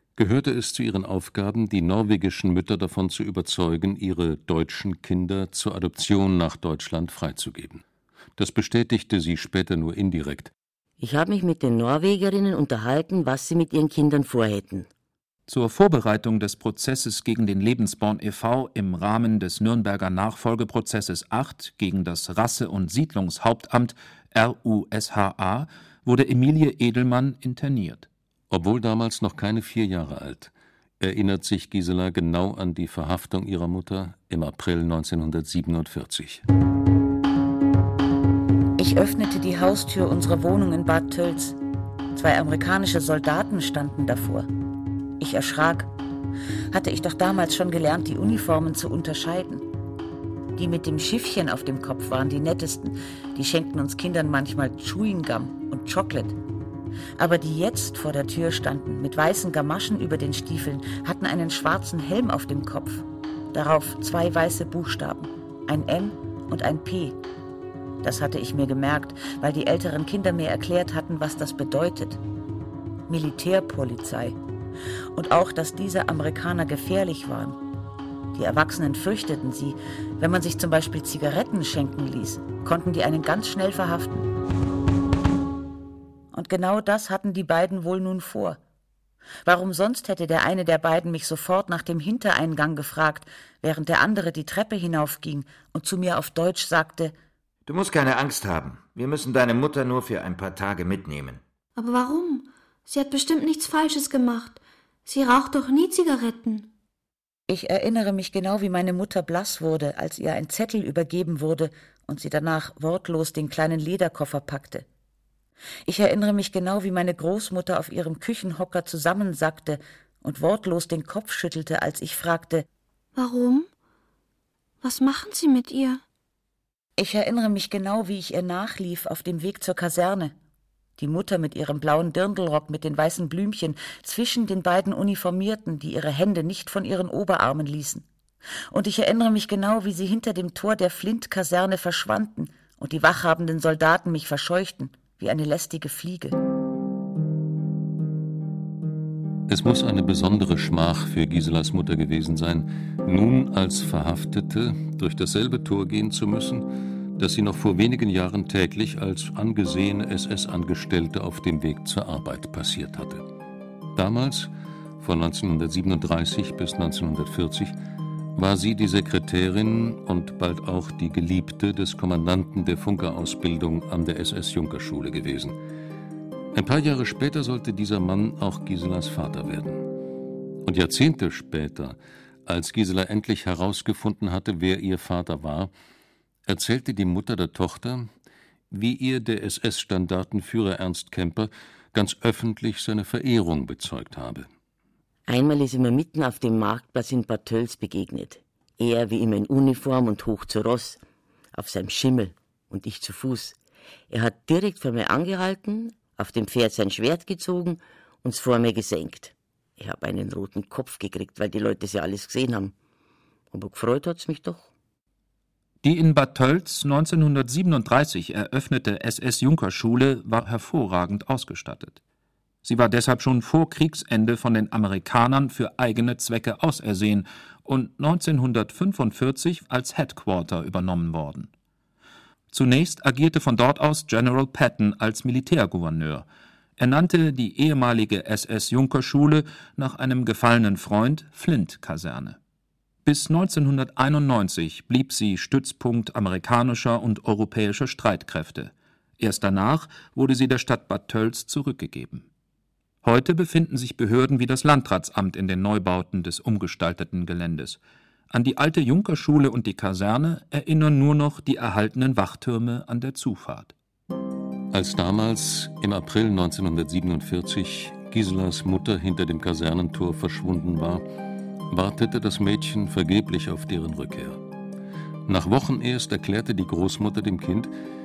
gehörte es zu ihren Aufgaben, die norwegischen Mütter davon zu überzeugen, ihre deutschen Kinder zur Adoption nach Deutschland freizugeben. Das bestätigte sie später nur indirekt. Ich habe mich mit den Norwegerinnen unterhalten, was sie mit ihren Kindern vorhätten. Zur Vorbereitung des Prozesses gegen den Lebensborn e.V. im Rahmen des Nürnberger Nachfolgeprozesses 8 gegen das Rasse- und Siedlungshauptamt RUSHA wurde Emilie Edelmann interniert. Obwohl damals noch keine vier Jahre alt, erinnert sich Gisela genau an die Verhaftung ihrer Mutter im April 1947. Ich öffnete die Haustür unserer Wohnung in Bad Tölz. Zwei amerikanische Soldaten standen davor. Ich erschrak. Hatte ich doch damals schon gelernt, die Uniformen zu unterscheiden. Die mit dem Schiffchen auf dem Kopf waren die nettesten. Die schenkten uns Kindern manchmal Chewing Gum und Chocolate. Aber die jetzt vor der Tür standen, mit weißen Gamaschen über den Stiefeln, hatten einen schwarzen Helm auf dem Kopf. Darauf zwei weiße Buchstaben, ein M und ein P. Das hatte ich mir gemerkt, weil die älteren Kinder mir erklärt hatten, was das bedeutet. Militärpolizei. Und auch, dass diese Amerikaner gefährlich waren. Die Erwachsenen fürchteten sie. Wenn man sich zum Beispiel Zigaretten schenken ließ, konnten die einen ganz schnell verhaften. Und genau das hatten die beiden wohl nun vor. Warum sonst hätte der eine der beiden mich sofort nach dem Hintereingang gefragt, während der andere die Treppe hinaufging und zu mir auf Deutsch sagte Du musst keine Angst haben. Wir müssen deine Mutter nur für ein paar Tage mitnehmen. Aber warum? Sie hat bestimmt nichts Falsches gemacht. Sie raucht doch nie Zigaretten. Ich erinnere mich genau, wie meine Mutter blass wurde, als ihr ein Zettel übergeben wurde und sie danach wortlos den kleinen Lederkoffer packte. Ich erinnere mich genau, wie meine Großmutter auf ihrem Küchenhocker zusammensackte und wortlos den Kopf schüttelte, als ich fragte Warum? Was machen Sie mit ihr? Ich erinnere mich genau, wie ich ihr nachlief auf dem Weg zur Kaserne die Mutter mit ihrem blauen Dirndlrock mit den weißen Blümchen zwischen den beiden Uniformierten, die ihre Hände nicht von ihren Oberarmen ließen. Und ich erinnere mich genau, wie sie hinter dem Tor der Flintkaserne verschwanden und die wachhabenden Soldaten mich verscheuchten, wie eine lästige Fliege. Es muss eine besondere Schmach für Giselas Mutter gewesen sein, nun als Verhaftete durch dasselbe Tor gehen zu müssen, das sie noch vor wenigen Jahren täglich als angesehene SS-Angestellte auf dem Weg zur Arbeit passiert hatte. Damals, von 1937 bis 1940, war sie die Sekretärin und bald auch die Geliebte des Kommandanten der Funkerausbildung an der SS-Junkerschule gewesen. Ein paar Jahre später sollte dieser Mann auch Giselas Vater werden. Und Jahrzehnte später, als Gisela endlich herausgefunden hatte, wer ihr Vater war, erzählte die Mutter der Tochter, wie ihr der SS-Standartenführer Ernst Kemper ganz öffentlich seine Verehrung bezeugt habe. Einmal ist er mir mitten auf dem Marktplatz in Bad Tölz begegnet. Er wie immer in Uniform und hoch zu Ross, auf seinem Schimmel und ich zu Fuß. Er hat direkt vor mir angehalten, auf dem Pferd sein Schwert gezogen und es vor mir gesenkt. Ich habe einen roten Kopf gekriegt, weil die Leute ja alles gesehen haben. Aber gefreut hat's mich doch. Die in Bad Tölz 1937 eröffnete SS-Junkerschule war hervorragend ausgestattet. Sie war deshalb schon vor Kriegsende von den Amerikanern für eigene Zwecke ausersehen und 1945 als Headquarter übernommen worden. Zunächst agierte von dort aus General Patton als Militärgouverneur. Er nannte die ehemalige SS-Junkerschule nach einem gefallenen Freund Flint-Kaserne. Bis 1991 blieb sie Stützpunkt amerikanischer und europäischer Streitkräfte. Erst danach wurde sie der Stadt Bad Tölz zurückgegeben Heute befinden sich Behörden wie das Landratsamt in den Neubauten des umgestalteten Geländes. An die alte Junkerschule und die Kaserne erinnern nur noch die erhaltenen Wachtürme an der Zufahrt. Als damals im April 1947 Giselas Mutter hinter dem Kasernentor verschwunden war, wartete das Mädchen vergeblich auf deren Rückkehr. Nach Wochen erst erklärte die Großmutter dem Kind,